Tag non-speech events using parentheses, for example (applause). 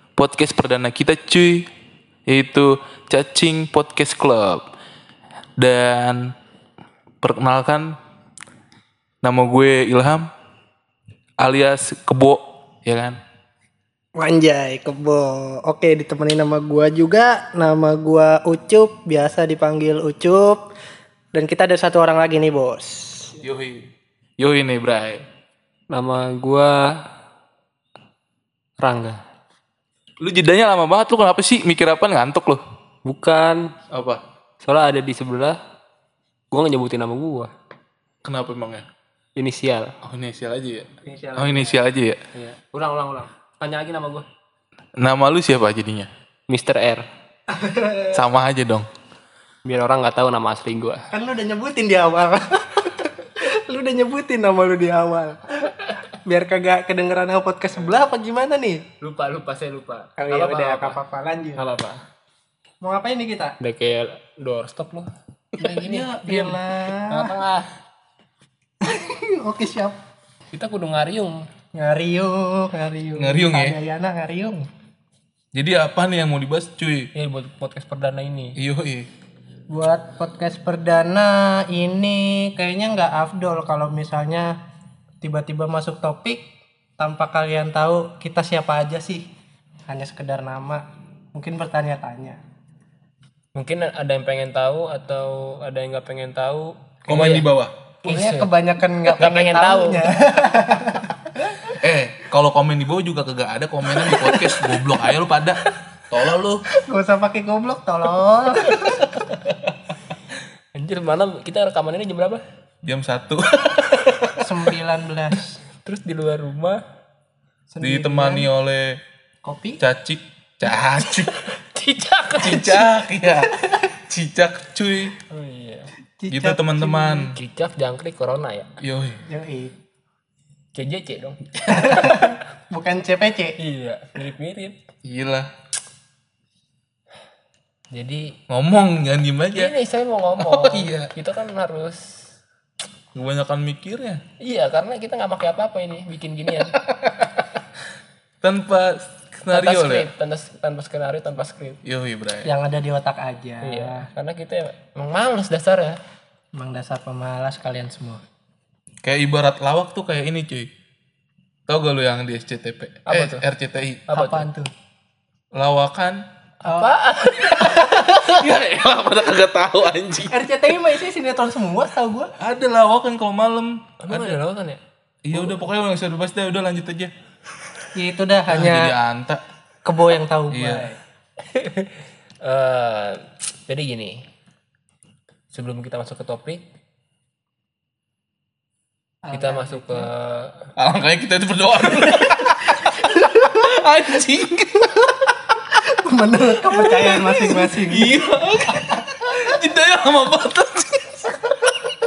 podcast perdana kita cuy. Yaitu Cacing Podcast Club. Dan perkenalkan nama gue Ilham alias Kebo ya kan. Wanjay, kebo. Oke, ditemani nama gua juga. Nama gua Ucup, biasa dipanggil Ucup. Dan kita ada satu orang lagi nih, Bos. Yoi. Yoi nih, Bray. Nama gua Rangga. Lu jedanya lama banget lu kenapa sih mikir apa ngantuk lu? Bukan, Apa? soalnya ada di sebelah. Gua nggak nyebutin nama gua. Kenapa emangnya? Inisial. Oh inisial aja ya. Inisial. Oh inisial aja ya. Iya. Ulang, ulang, ulang. Tanya lagi nama gua. Nama lu siapa jadinya? Mr. R. Sama aja dong. Biar orang nggak tahu nama asli gua. Kan lu udah nyebutin di awal. (laughs) lu udah nyebutin nama lu di awal. Biar kagak kedengeran sama podcast sebelah apa gimana nih? Lupa, lupa, saya lupa. Oh, ya udah, nggak apa-apa lanjut. Kalau apa? Mau ngapain nih kita? Udah kayak doorstop lu. Ya gini, biarlah. Tengah-tengah. (laughs) Oke, siap. Kita kudu ngariung. Ngariung, ngariung. Ngariung ya? Ayana ngariung. Jadi apa nih yang mau dibahas cuy? Ya buat podcast perdana ini. Yoi. Buat podcast perdana ini kayaknya nggak afdol kalau misalnya tiba-tiba masuk topik tanpa kalian tahu kita siapa aja sih. Hanya sekedar nama. Mungkin bertanya-tanya. Mungkin ada yang pengen tahu atau ada yang nggak pengen tahu. Komen di bawah. Kayaknya kebanyakan nggak ya. Nggak pengen tahu. (laughs) tahunya. Eh, kalau komen di bawah juga kagak ada komenan di podcast goblok aja lu pada. Tolol lu. Gak usah pakai goblok (laughs) tolong. Anjir, malam kita rekaman ini jam berapa? Jam 1 19 Terus di luar rumah (laughs) ditemani oleh kopi. cacik, cacik, cicak. cicak ya. Cicak cuy. Oh iya. Gitu teman-teman. Cicak jangkrik corona ya. Yoi. Yoi. CJC dong. Bukan CPC. iya, mirip-mirip. Gila. Jadi Ngomong jangan diem aja. ini saya mau Iya. Oh, ngomong. iya. Kita kan harus Kebanyakan mikirnya. Iya, karena kita nggak pakai apa-apa ini bikin (laughs) ginian. Tanpa tanpa skenario ya. skrip, tanpa, tanpa skenario, tanpa skrip. Yoi, Bray. Yang ada di otak aja. Iya, karena kita emang males dasarnya. Emang dasar pemalas kalian semua. Kayak ibarat lawak tuh kayak ini cuy. Tau gak lu yang di SCTP? Apa eh, tuh? RCTI. Apa tuh? Apaan tuh? Oh, Lawakan. Apaan? (laughs) ya elah pada kagak tahu anjing. RCTI mah isinya sinetron semua tau gue Ada lawakan kalau malam. Emang ada lawakan ya? Iya udah pokoknya nggak usah dibahas deh, udah lanjut aja. ya itu dah hanya Jadi anta. Iya. kebo yang tahu (laughs) gue Iya. Eh, jadi gini. Sebelum kita masuk ke topik, kita masuk ke Alangkahnya kita itu berdoa. (laughs) anjing. (laughs) menurut kepercayaan masing-masing Iya. Cinta yang lama banget. anjing.